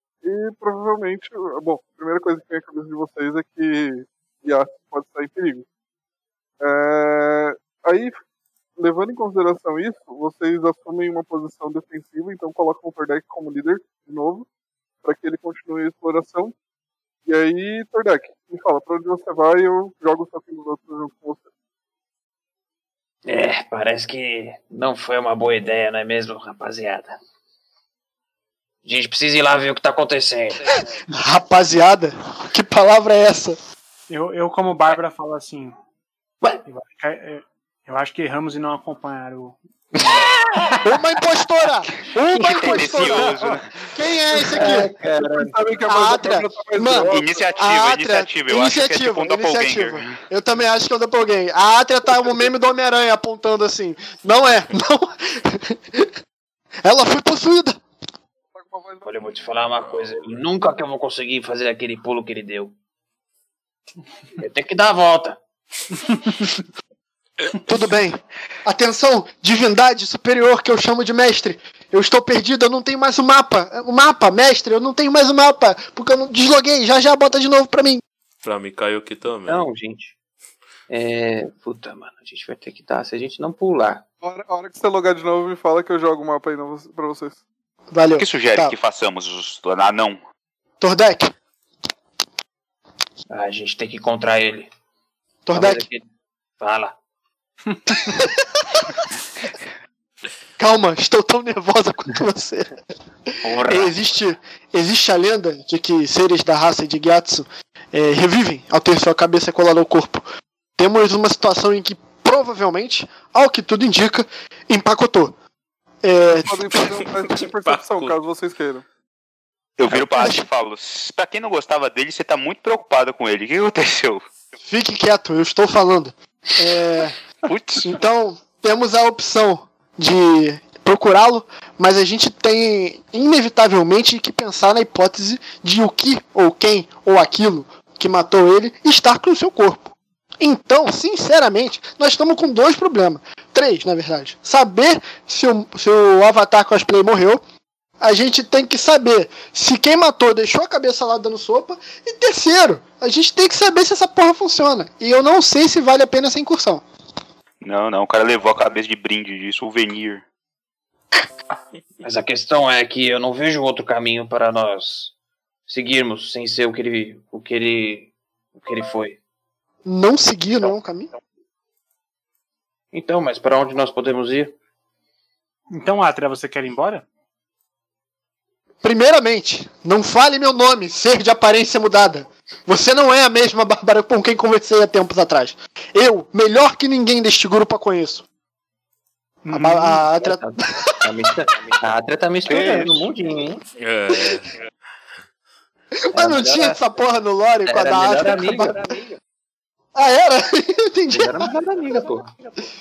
E provavelmente, bom, a primeira coisa que vem à cabeça de vocês é que Yassi pode estar em perigo. É, aí, levando em consideração isso, vocês assumem uma posição defensiva, então colocam o Tordek como líder de novo, para que ele continue a exploração. E aí, Tordek, me fala, para onde você vai eu jogo o sapinho dos outros junto com você. É, parece que não foi uma boa ideia, não é mesmo, rapaziada? A gente precisa ir lá ver o que tá acontecendo. Rapaziada, que palavra é essa? Eu, eu como Bárbara, falo assim. Ué? Eu acho que, eu- eu acho que erramos e não acompanharam o. Uma impostora! Uma impostora! Tendencioso, né? Quem é esse aqui? Vocês sabem que a A voz da Atra- Bárbara tá mais Mano, grossa. Iniciativa, iniciativa. Eu acho que é tipo um ah, iniciativa. doppelganger. Eu também acho que é um doppelganger. A Atria tá o meme do Homem-Aranha apontando assim. Não é, não. Ela foi possuída. tá com uma voz Olha, eu vou te falar uma coisa. Nunca que eu vou conseguir fazer aquele pulo que ele deu. Eu tenho que dar a volta. Tudo bem. Atenção, divindade superior que eu chamo de mestre. Eu estou perdido, eu não tenho mais o mapa. O mapa, mestre, eu não tenho mais o mapa. Porque eu não desloguei. Já já bota de novo pra mim. Pra mim caiu aqui também. Não, gente. É. Puta, mano, a gente vai ter que dar. Se a gente não pular. A hora, a hora que você logar de novo, me fala que eu jogo o mapa aí no- pra vocês. Valeu. O que sugere Tá. que façamos os ah, não? Tordek, A gente tem que encontrar ele. Talvez Tordek, aquele- Fala. calma, estou tão nervosa quanto você. Porra. Existe, existe a lenda de que seres da raça de Gyatso eh, revivem ao ter sua cabeça colada ao corpo. Temos uma situação em que provavelmente, ao que tudo indica, empacotou. Eh, Podem fazer um teste de percepção, caso vocês queiram. Eu viro Tá. pra Ash e falo: "S- pra quem não gostava dele, você tá muito preocupada com ele. O que aconteceu? fique quieto, eu estou falando. Eh, Putz, então, temos a opção de procurá-lo, mas a gente tem inevitavelmente que pensar na hipótese de o que ou quem ou aquilo que matou ele estar com o seu corpo. Então, sinceramente, nós estamos com dois problemas. Três, na verdade. Saber se o, se o Avatar Cosplay morreu. A gente tem que saber se quem matou deixou a cabeça lá dando sopa. E terceiro, a gente tem que saber se essa porra funciona. E eu não sei se vale a pena essa incursão. Não, não, o cara levou a cabeça de brinde, de souvenir. Mas a questão é que eu não vejo outro caminho para nós seguirmos sem ser o que ele. o que ele. o que ele foi. Não seguir não é um caminho? Então, mas para onde nós podemos ir? Então, Atra, você quer ir embora? Primeiramente, não fale meu nome, ser de aparência mudada. Você não é a mesma Bárbara com quem conversei há tempos atrás. Eu, melhor que ninguém deste grupo a conheço. Uhum. A, ba- a, a, tra- tá A Atra- A Atra tá me estourando um mundinho, hein? É. Mas não tinha essa porra no lore com a Era da a melhor Atra. amiga. Ah, era? Entendi. Era a melhor amiga, pô.